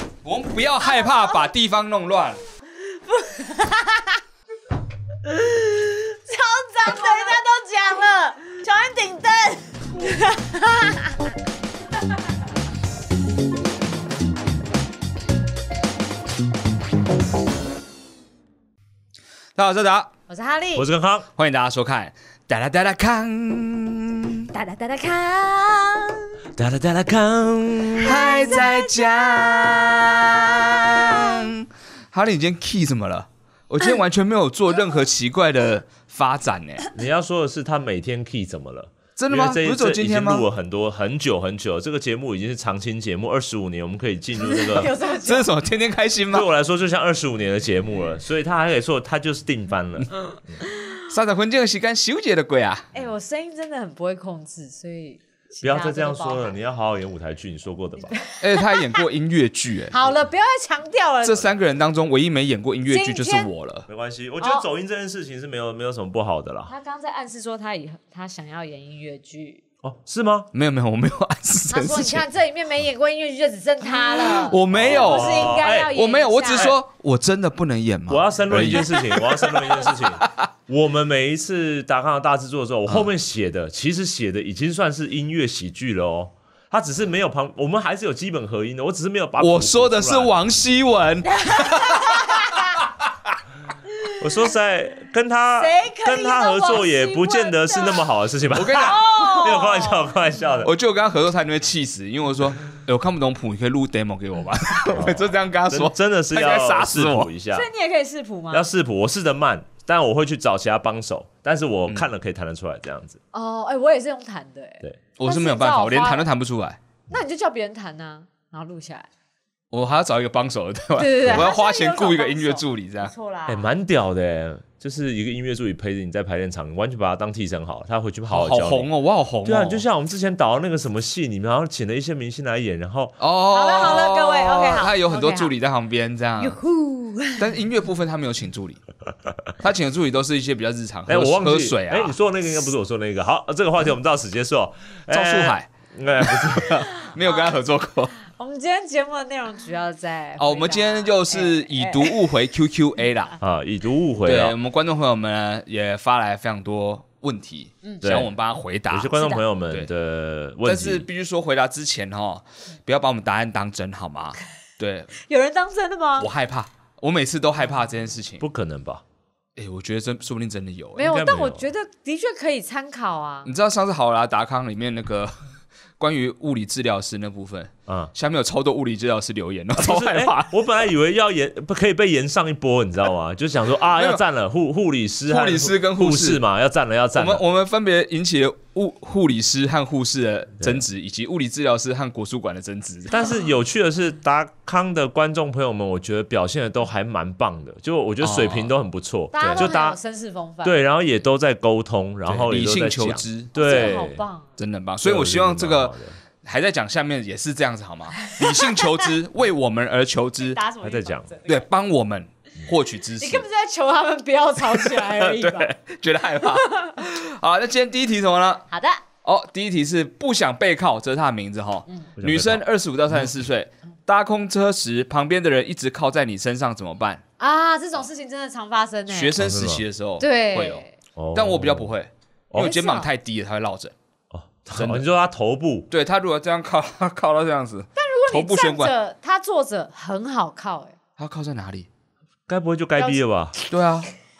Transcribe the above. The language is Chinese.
我们不要害怕把地方弄乱。超脏的，人家都讲了，乔安顶灯。大家好，我是达，我是哈利，我是康康，欢迎大家收看《哒啦哒啦康》，哒哒哒哒看，哒啦哒啦康，还在讲。哈利，你今天 key 怎么了？我今天完全没有做任何奇怪的发展呢、你要说的是他每天 key 怎么了？真的吗？因为不这是只有今天这已吗经录？了很多很久很久，这个节目已经是常青节目，二十五年，我们可以进入这有个。这么久这是什么？天天开心吗对？我来说，就像二十五年的节目了，所以他还可以说他就是定番了。三十分钟的时间，休息的鬼啊！哎、我声音真的很不会控制，所以不要再这样说了，你要好好演舞台剧，你说过的吧？而且哎他还演过音乐剧，哎，好了，不要再强调了。这三个人当中唯一没演过音乐剧就是今天我了。没关系，我觉得走音这件事情是没有没有什么不好的啦。他刚在暗示说他以后他想要演音乐剧，哦，是吗？没有没有，我没有暗示他这件说事你情，看这里面没演过音乐剧就只剩他嗯了，我没不有啊是，应该要演一哎下、我没有，我只是说我真的不能演吗？哎我要申论一件事，事情，我要申论一件事情。我们每一次达康的大制作的时候，我后面写的、其实写的已经算是音乐喜剧了哦。他只是没有旁，我们还是有基本合音的，我只是没有把。我说的是，王希文， 我说实在跟他谁可以跟他合作也不见得是那么好的事情吧。我跟你讲，哦没有开玩笑，开玩笑的。我就跟他合作，他就会气死，因为我说，哎，我看不懂谱，你可以录 demo 给我 吧，我就这样跟他说哦真，真的是他应该要杀死试谱我。一下所，以你也可以视谱吗？要试谱。我试的慢，但我会去找其他帮手，但是嗯我看了可以弹得出来这样子。哦，哎、我也是用弹的、哎，对我是没有办但是法，你我连知道我花弹都弹不出来，那你就叫别人弹呐、然后录下来。我还要找一个帮手，对吧？ 对对 对我要他现花钱在有找雇一个帮手音乐助理这不样。错啦，哎、蛮屌的欸，就是一个音乐助理陪着你在排练场，你完全把他当替身好了，他回去好好好教你。红哦，我好红哦。对啊，你就像我们之前导的那个什么戏里面，然后请了一些明星来演，然后哦，好了好了各位，OK，好他有很多 OK，好助理在旁边这样哟，呼，但是音乐部分他没有请助理， 他请的助理都是一些比较日常，哎、喝我忘记喝水啊哎、，你说的那个应该不是我说的那个。好，这个话题我们到此结束。哦赵树海哎，哎、不是， 没有跟他合作过。我们今天节目的内容主要在哎哦，我们今天就是啊以毒误回 QQA 嗯啦。啊，已读误会对，我了。们观众朋友们呢也发来非常多问题，嗯想要我们帮他回有答些。观众是的朋友们的问但是题，必须说，回答之前哦，不要把我们答案当真好 吗？对有人当真的吗我？害怕，我每次都害怕这件事情。不可能吧？哎，我觉得真说不定真的有。嗯没哎有，应该没有但我觉得的确可以参考啊。你知道上次好啦达康里面那个 关于物理治疗师那部分， 啊、下面有超多物理治疗师留言，然后超不是害怕哎。我本来以为要延，不可以被延上一波，你知道吗？就想说啊，没有要站了，护护理师和、护理师跟护护士士嘛，要站了，要我站们了。我们分别引起了物护理师和护士的争执，以及物理治疗师和国术馆的争执。 但是有趣的是，达康的观众朋友们，我觉得表现的都还蛮棒的，就我觉得水平都很不哦错，大家就都很有大绅士风范，对，然后也都在沟通，然后对理也都性在求讲，知，这对，个好棒。啊真的很棒。对。所以我希望这我个觉得蛮好还在讲下面也是这样子好吗？ 理性求知，为我们而求 知，打什么还预防针？在讲对，帮我们获取知识你。根本就在求他们不要吵起来而已 吧。觉得害怕。好，那今天第一题什么呢？好的，哦，第一题是不想背靠，这是他的名字哈。嗯的女生二十五到三十四岁，搭公车时旁边的人一直靠在你身上怎么办？啊，这种事情真的常发生呢、学生实习的时候对，会有，哦但我比较不会，因为我肩膀是哦太低了，它会落枕。哦，真的你说他头部对他如果这样靠 靠到这样子，但如头果部你悬站管，着，他坐着很好靠、哎，他靠在哪里？该不会就该逼了 吧？对啊，